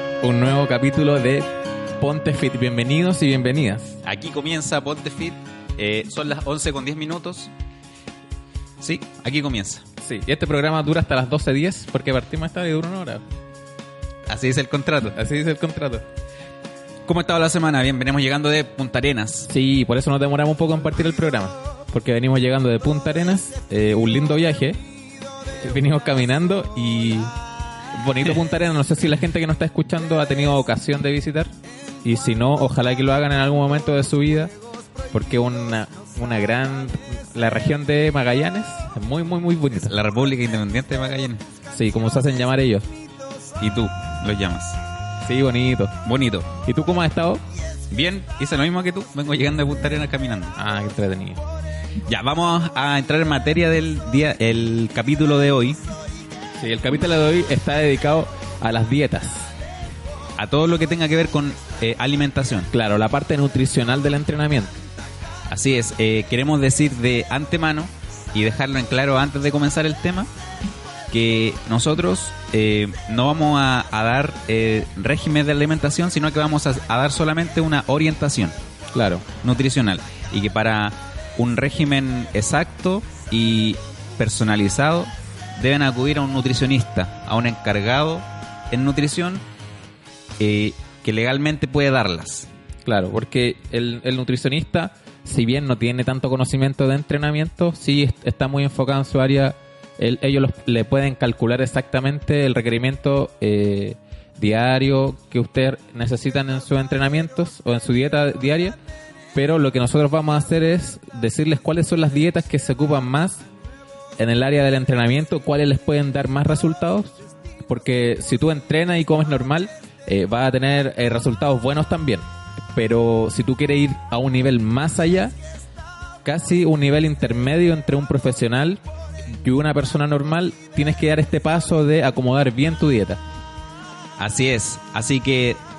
un nuevo capítulo de Ponte Fit. Bienvenidos y bienvenidas. Aquí comienza Ponte Fit. Eh, son las 11 con 10 minutos. Sí, aquí comienza. Sí, y este programa dura hasta las 12.10 porque partimos esta y dura una hora. Así es el contrato. Así dice el contrato. ¿Cómo ha estado la semana? Bien, venimos llegando de Punta Arenas. Sí, por eso nos demoramos un poco en partir el programa. Porque venimos llegando de Punta Arenas, eh, un lindo viaje. Venimos caminando y. Bonito Punta Arenas. No sé si la gente que nos está escuchando ha tenido ocasión de visitar. Y si no, ojalá que lo hagan en algún momento de su vida. Porque una, una gran. La región de Magallanes es muy, muy, muy bonita. La República Independiente de Magallanes. Sí, como se hacen llamar ellos. Y tú los llamas. Sí, bonito. Bonito. ¿Y tú cómo has estado? Bien, hice lo mismo que tú. Vengo llegando de Punta Arenas caminando. Ah, qué entretenido. Ya, vamos a entrar en materia del día, el capítulo de hoy. Sí, el capítulo de hoy está dedicado a las dietas. A todo lo que tenga que ver con eh, alimentación. Claro, la parte nutricional del entrenamiento. Así es, eh, queremos decir de antemano y dejarlo en claro antes de comenzar el tema, que nosotros eh, no vamos a, a dar eh, régimen de alimentación, sino que vamos a, a dar solamente una orientación Claro. nutricional y que para un régimen exacto y personalizado deben acudir a un nutricionista, a un encargado en nutrición eh, que legalmente puede darlas. Claro, porque el, el nutricionista, si bien no tiene tanto conocimiento de entrenamiento, sí est- está muy enfocado en su área. El- ellos los- le pueden calcular exactamente el requerimiento eh, diario que usted necesitan en sus entrenamientos o en su dieta diaria. Pero lo que nosotros vamos a hacer es decirles cuáles son las dietas que se ocupan más en el área del entrenamiento, cuáles les pueden dar más resultados. Porque si tú entrenas y comes normal, eh, vas a tener eh, resultados buenos también. Pero si tú quieres ir a un nivel más allá, casi un nivel intermedio entre un profesional y una persona normal, tienes que dar este paso de acomodar bien tu dieta. Así es, así que